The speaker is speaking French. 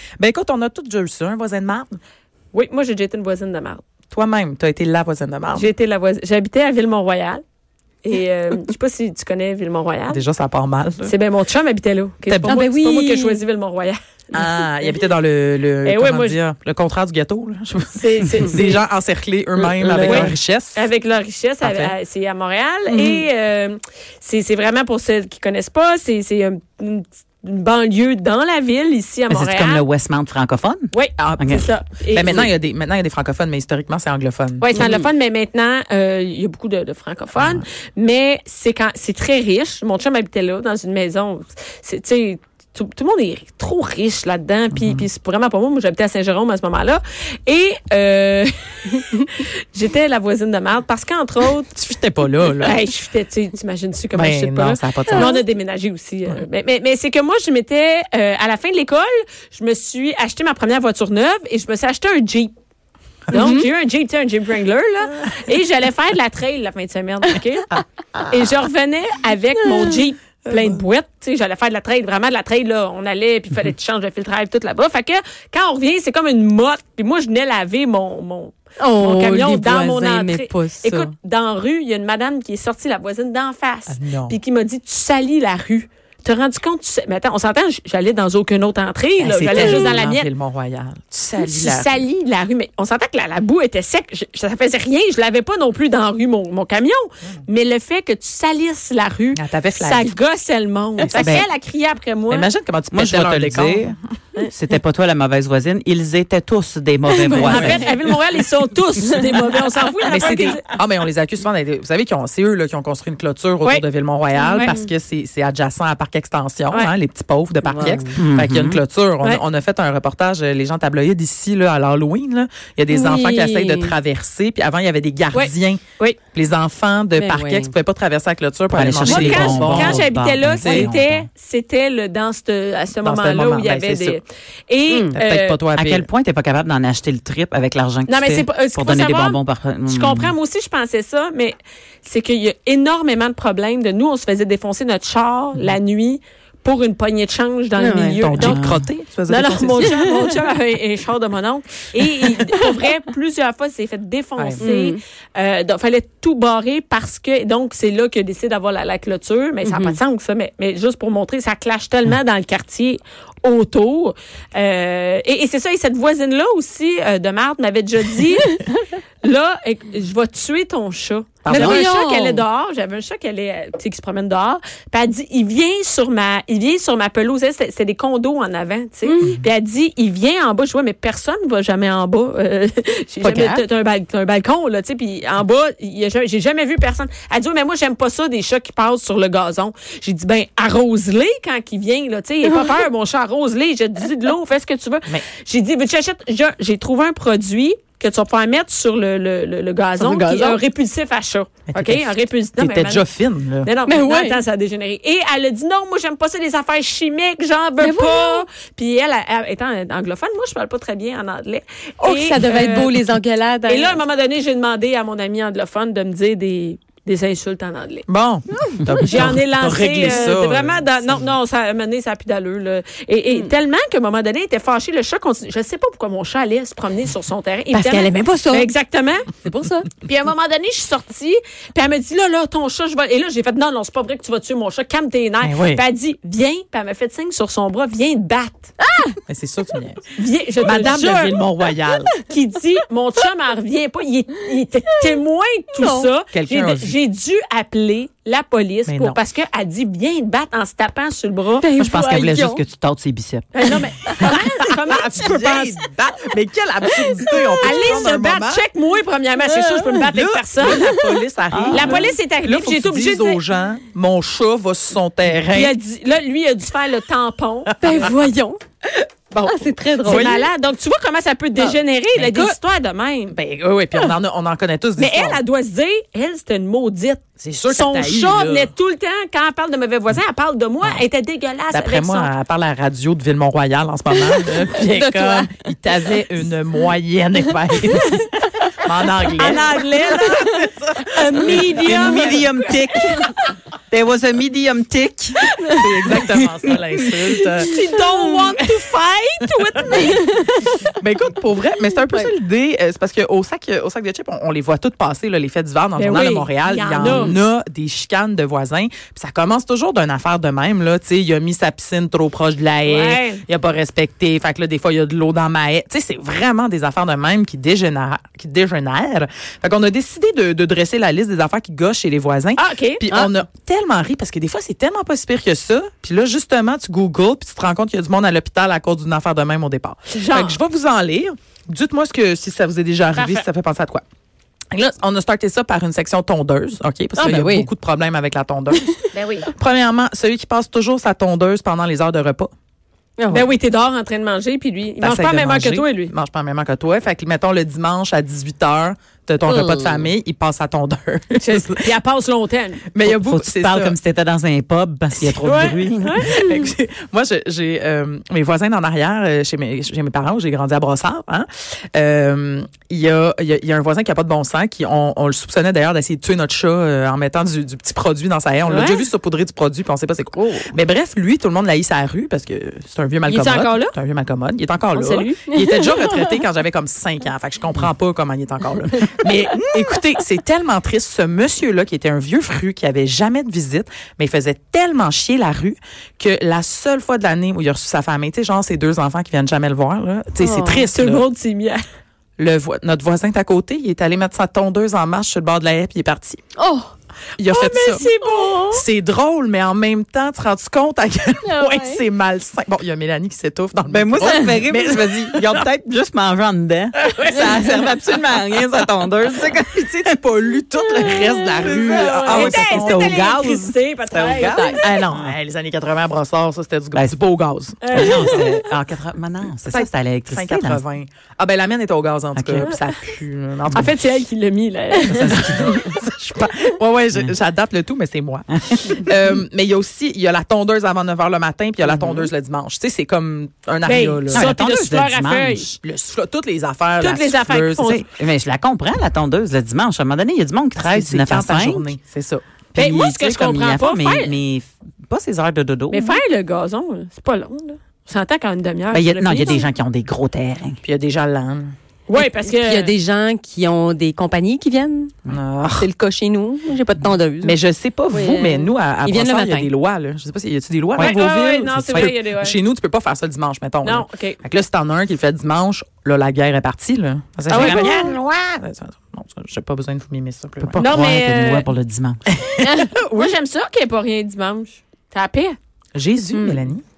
Ben écoute, on a tous déjà eu ça, un voisin de marde. Oui, moi, j'ai déjà été une voisine de marde. Toi-même, t'as été la voisine de marde. J'ai été la voisine. J'habitais à Ville-Mont-Royal. Et euh, je sais pas si tu connais Ville-Mont-Royal. Déjà, ça part mal. là. C'est bien mon chum habitait là. Ok, T'as- C'est pas, Ah, moi- ben c'est pas oui. moi qui ai choisi Ville-Mont-Royal. Ah, il habitait dans le le, Eh comment ouais, moi, dire, le contraire du gâteau. Là. Je sais pas. C'est c'est- Des c'est- gens encerclés eux-mêmes Le- avec Oui. leur richesse. Avec leur richesse, Parfait. Mm-hmm. à- à- c'est à Montréal. Et euh, c'est c'est vraiment pour celles qui connaissent pas, c'est c'est un- une, petite- une banlieue dans la ville, ici à Mais Montréal. C'est comme le Westmount francophone. Oui, c'est ok. ça. Et- Ben, maintenant, il y a des maintenant il y a des francophones, mais historiquement, c'est anglophone. Oui, c'est anglophone, mais maintenant, euh, il y a beaucoup de, de francophones. Ah. Mais c'est quand c'est très riche. Mon chum habitait là, dans une maison. C'est, tu sais, tout, tout le monde est trop riche là-dedans. Puis, Mm-hmm. puis c'est vraiment pas moi. Moi, j'habitais à Saint-Jérôme à ce moment-là. Et euh, j'étais la voisine de marde parce qu'entre autres, Tu fitais pas là. là. hey, je fitais, tu sais, t'imagines-tu comment Ben je sais pas? non, ça n'a pas de Mais sens. on a déménagé aussi. euh, Mais, mais, mais c'est que moi, je m'étais, euh, à la fin de l'école, je me suis acheté ma première voiture neuve et je me suis acheté un Jeep. Donc, Mhm. j'ai eu un Jeep, tu sais, un Jeep Wrangler, là. et j'allais faire de la trail la fin de semaine, OK? et je revenais avec mon Jeep plein de boîtes, tu sais, j'allais faire de la trail, vraiment de la trail, là, on allait, puis il fallait que tu changes le filtre à air, puis tout là-bas. Fait que, quand on revient, c'est comme une motte, puis moi, je venais laver mon, mon, mon camion Oh, les dans mon voisins, entrée. mais pas ça. Écoute, dans la rue, il y a une madame qui est sortie, la voisine d'en face, Ah, non. puis qui m'a dit Tu salis la rue. T'as rendu compte tu sais- Mais attends, on s'entend, j- j'allais dans aucune autre entrée, Ben, là. c'est j'allais juste dans la tellement mienne. Ville-Mont-Royal. Tu Tu salis la salis la rue, mais on s'entend que la, la boue était sec. Je- ça faisait rien. Je l'avais pas non plus dans la rue, mon, mon camion. Mais le fait que tu salisses la rue, Hmm. Ah, t'avais ça flagué. gossait le monde. Fait Ben, qu'elle a crié après moi. Imagine comment tu Moi, pétais je vais leur te le décor. dire. C'était pas toi la mauvaise voisine. Ils étaient tous des mauvais En voisins. fait, à Ville-Montréal, ils sont tous des mauvais. On s'en fout. il y en a Mais pas c'est qui- des- Ah, mais on les accuse souvent d'être. Vous savez, qu'ils ont- c'est eux là, qui ont construit une clôture autour Oui. de Ville-Mont-Royal Oui. parce que c'est c'est adjacent à Parc Extension, Ouais. hein, les petits pauvres de Parc Ex. Fait qu'il y a une clôture. On, a- Ouais. on a fait un reportage, euh, les gens tabloïdes ici, là, à l'Halloween. là. Il y a des Oui. enfants qui essayent de traverser. Puis avant, il y avait des gardiens. Oui. Les enfants de Mais Parc oui. Ex ne pouvaient pas traverser la clôture pour Pour aller manger aller Moi, chercher des les quand, bonbons. quand j'habitais là, bonbons, tu sais. c'était, c'était le, dans ce, à ce Dans ce moment-là où moment, il y ben, avait c'est des. Et, C'était Peut-être euh, pas toi à pire. quel point t'es pas capable d'en acheter le trip avec l'argent que Non, tu mais fais c'est pas- euh, ce pour qu'il faut donner savoir, des bonbons mm. par. Je comprends, moi aussi, je pensais ça, mais c'est qu'il y a énormément de problèmes. De nous, on se faisait défoncer notre char la nuit pour une poignée de change dans le Ouais, ouais. milieu. Ton Jeep Donc, crotté, tu faisais non, des non, concessions? mon chum, mon chum avait un char de mon oncle. Et il- pour vrai, plusieurs fois, il s'est fait Mm. défoncer. Euh, donc, fallait tout barrer parce que... Donc, c'est là qu'il décide d'avoir la, la clôture. Mais ça n'a pas de Mm-hmm. sens, ça. Mais, mais juste pour montrer, ça clash tellement Mm. dans le quartier autour. Euh, et et c'est ça, et cette voisine-là aussi, euh, de Marthe, m'avait déjà dit... Là, éc- je vais tuer ton chat. Pardon? J'avais un Voyons. chat qui Oh! allait dehors, j'avais un chat qui allait, euh, tu sais, qui se promène dehors. Puis elle dit, il vient sur ma, il vient sur ma pelouse. Elle, C'est c'est des condos en avant, tu sais. Mm. Puis elle dit, il vient en bas. Je vois, mais personne va jamais en bas. Euh, j'ai Pas jamais- grave. t'as- t'as un, bal- t'as un balcon là, tu sais. Puis en bas, il y a jamais- j'ai jamais vu personne. Elle dit, Ouais, mais moi j'aime pas ça des chats qui passent sur le gazon. J'ai dit, ben arrose-les quand il vient là, tu sais. Il pas peur, mon chat arrose-les. Je te dis de l'eau, fais ce que tu veux. Mais- J'ai dit, veux-tu achètes- je- j'ai trouvé un produit que tu vas pouvoir mettre sur le, le, le, le gazon, le qui est gazon. un répulsif à chat. Mais OK? t'étais- Un répulsif. non, mais T'étais man- déjà fine, là. mais non, Mais mais ouais. ça a dégénéré. Et elle a dit non, moi j'aime pas ça les affaires chimiques, j'en veux Mais pas. Puis elle, elle, étant anglophone, moi je parle pas très bien en anglais. Oh, Et, que ça devait être euh, beau, les engueulades. Et là, à un moment donné, j'ai demandé à mon ami anglophone de me dire des, des insultes en anglais. Bon. T'as- J'en ai t'as lancé réglé euh, ça, de- vraiment là. dans- non non ça a mené ça a plus d'allure là. et, et tellement qu'à un moment donné il était fâché le chat continue je sais pas pourquoi mon chat allait se promener sur son terrain Parce qu'elle aimait pas ça. Ben, exactement C'est pour ça. puis à un moment donné je suis sortie puis elle me dit là là ton chat je vais et là j'ai fait non non c'est pas vrai que tu vas tuer mon chat calme tes nerfs Ben oui. puis elle dit viens puis elle m'a fait signe sur son bras viens te battre Mais c'est sûr que tu niaises. viens je te Madame jure. de Ville-Mont-Royal. qui dit mon chum en revient pas, il, est- il était témoin de tout Non. ça. J'ai, Quelqu'un a vu. j'ai dû appeler la police Mais pour, non. parce qu'elle dit viens te battre en se tapant sur le bras. Ben, Moi, je pense qu'elle voulait voyons. juste que tu tordes ses biceps. Ben non, mais comment, comment tu peux penser? Mais quelle absurdité! On peut Allez se battre, check moi premièrement, c'est sûr je peux me battre avec personne. Ah. La police arrive. La police est arrivée, Là, puis faut j'ai que été tu obligée dises de dire- aux gens, mon chat va sur son Il a terrain. dit- là, lui, il a dû faire le tampon. Ben voyons. Bon. Ah, c'est très C'est drôle. malade. Donc, tu vois comment ça peut dégénérer, là, des Ah. Ben, écoute. histoires de même. Ben, oui, oui, puis on en, a- on en connaît tous des Mais elle, histoires. elle doit se dire, elle, c'était une maudite. C'est sûr que Son t'as eu, chat là. venait tout le temps, quand elle parle de mauvais voisins, elle parle de moi, elle était dégueulasse. D'après avec moi, son- elle parle à la radio de Ville-Mont-Royal en ce moment. là, puis elle est De toi. comme, il t'avait une moyenne épaisse. en anglais. En anglais, là. Un Une medium. medium tick. There was a medium tick. C'est exactement ça, l'insulte. She don't want to fight with me. Ben écoute, pour vrai, mais c'est un peu ça l'idée. euh, C'est parce qu'au sac, au sac de chips, on, on les voit toutes passer, là, les fêtes d'hiver dans le Ben journal oui, de Montréal. il y Il y, en en a des chicanes de voisins. Puis ça commence toujours d'une affaire de même. Là. Tu sais, Il a mis sa piscine trop proche de la haie. Ouais. Il a pas respecté. Fait que là, des fois, il y a de l'eau dans ma haie. Tu sais, c'est vraiment des affaires de même qui dégénèrent. Qui dégénèrent. Fait qu'on a décidé de, de dresser la liste des affaires qui gâchent chez les voisins. Ah, OK. Puis Ah. on a tellement ri parce que des fois, c'est tellement pas si pire que ça. Puis là, justement, tu googles puis tu te rends compte qu'il y a du monde à l'hôpital à cause d'une affaire de même au départ. Genre. Fait que je vais vous en lire. Dites-moi ce que si ça vous est déjà arrivé, Parfait. si ça fait penser à quoi. Fait que Là, on a starté ça par une section tondeuse, OK? Parce Ah, qu'il y a ben oui. beaucoup de problèmes avec la tondeuse. Ben oui. Premièrement, celui qui passe toujours sa tondeuse pendant les heures de repas. Ben oui, t'es dehors en train de manger, puis lui, il mange T'essayes pas à de même heure que manger. toi, lui. Il mange pas en même heure que toi. Fait que, mettons, le dimanche à 18 h de ton repas de famille, il passe sa tondeuse. Puis elle passe longtemps. lui. Mais il y a Faut beaucoup... que tu c'est te parles ça. comme si t'étais dans un pub parce qu'il y a trop Ouais. de bruit. Fait que j'ai- Moi, je- j'ai euh, mes voisins d'en arrière, euh, chez mes, chez mes parents, où j'ai grandi à Brossard. hein, euh, Il y, a, il y a- il y a un voisin qui a pas de bon sens, qui on, on le soupçonnait d'ailleurs d'essayer de tuer notre chat euh, en mettant du, du petit produit dans sa haie. On l'a Ouais. Oh. déjà vu saupoudrer du produit, puis on sait pas c'est quoi. Mais bref, lui, tout le monde l'a sa rue parce que c'est un vieux malcommode. encore là? C'est un vieux malcommode. Il est encore On là. le salue. Il était déjà retraité quand j'avais comme 5 ans. Fait que je comprends pas comment il est encore là. Mais écoutez, c'est tellement triste. Ce monsieur-là, qui était un vieux fru, qui avait jamais de visite, mais il faisait tellement chier la rue que la seule fois de l'année où il a reçu sa famille, tu sais, genre ses deux enfants qui viennent jamais le voir, là. Tu sais, c'est Oh, triste. Tout le là. monde s'est mis à. Le vo- notre voisin est à côté, il est allé mettre sa tondeuse en marche sur le bord de la haie, puis il est parti. Oh! Il a Oh, fait mais ça. c'est beau! C'est drôle, mais en même temps, tu te rends compte à quel point Ah ouais. c'est malsain. Bon, il y a Mélanie qui s'étouffe dans le Ben moi, micro. ça me fait rire, mais je me dis, ils ont peut-être juste mangé en dedans. Ça servait absolument à rien, sa tondeuse. Tu sais, quand- tu sais, tu pollues tout le reste de la rue. là. Ah ouais, C'était- ça, c'était au à gaz. l'électricité, peut-être. Ah non, hein, les années 80 à Brossard, ça, c'était du, Ben, du beau gaz. Euh, Mais non, c'est- en 80, mais non, c'est ça, c'était à l'électricité. hein. dans- 580. Ah ben la mienne était au gaz, en tout Ok. cas. Puis ça pue. là. En tout cas, En fait, c'est elle qui l'a mis, là. je sais pas. Ouais, ouais, Mm. je- j'adapte le tout, mais c'est moi. Euh, mais il y a aussi, il y a la tondeuse avant 9 h le matin, puis il y a la tondeuse le dimanche. Tu sais, c'est comme un aria, Mm-hmm. là. Ben, ça, Ah, la puis le tondeuse souffleur de à dimanche. feuilles. Le souffle- toutes les affaires. Toutes la les affaires qui souffleuse, font tu Tu sais, Mais je la comprends, la tondeuse, le dimanche. À un moment donné, il y a du monde qui travaille sais, du 9 c'est à quand ta 5. journée, C'est ça. Ben, Puis, moi, ce tu que sais, je comme il y a comprends pas, pas, mais, faire- mais f- pas ses heures de dodo. Mais là. faire le gazon, là, c'est pas long, là. On s'entend qu'en une demi-heure. Mhm. Ben, il y a- tu l'as non, il y a fini, des là. gens qui ont des gros terrains. Puis il y a des gens lents. Oui, parce que. Puis Il y a des gens qui ont des compagnies qui viennent. Ah. C'est le cas chez nous. J'ai pas de tondeuse. Mais je sais pas vous, Oui, euh, mais nous, à, à ils viennent le Brossard, il y a matin. des lois. Là. Je sais pas s'il y a-tu des lois. Ouais, à Beauville? ouais, ouais, non, Ça c'est se fait- vrai, il y a des- ouais. Chez nous, tu peux pas faire ça le dimanche, mettons. là. Non, OK. Fait que là, si t'en as un qui le fait le dimanche, là, la guerre est partie, là. Parce que Ah ouais, j'ai comme, ouais. Ah, une loi! Non, ça, j'ai pas besoin de vous mimer ça. plus Je peux loin. pas Non, croire mais, qu'il y a euh, une loi pour le dimanche. Moi, j'aime ça qu'il n'y ait pas rien dimanche. T'as la paix. Jésus, Hmm. Mélanie.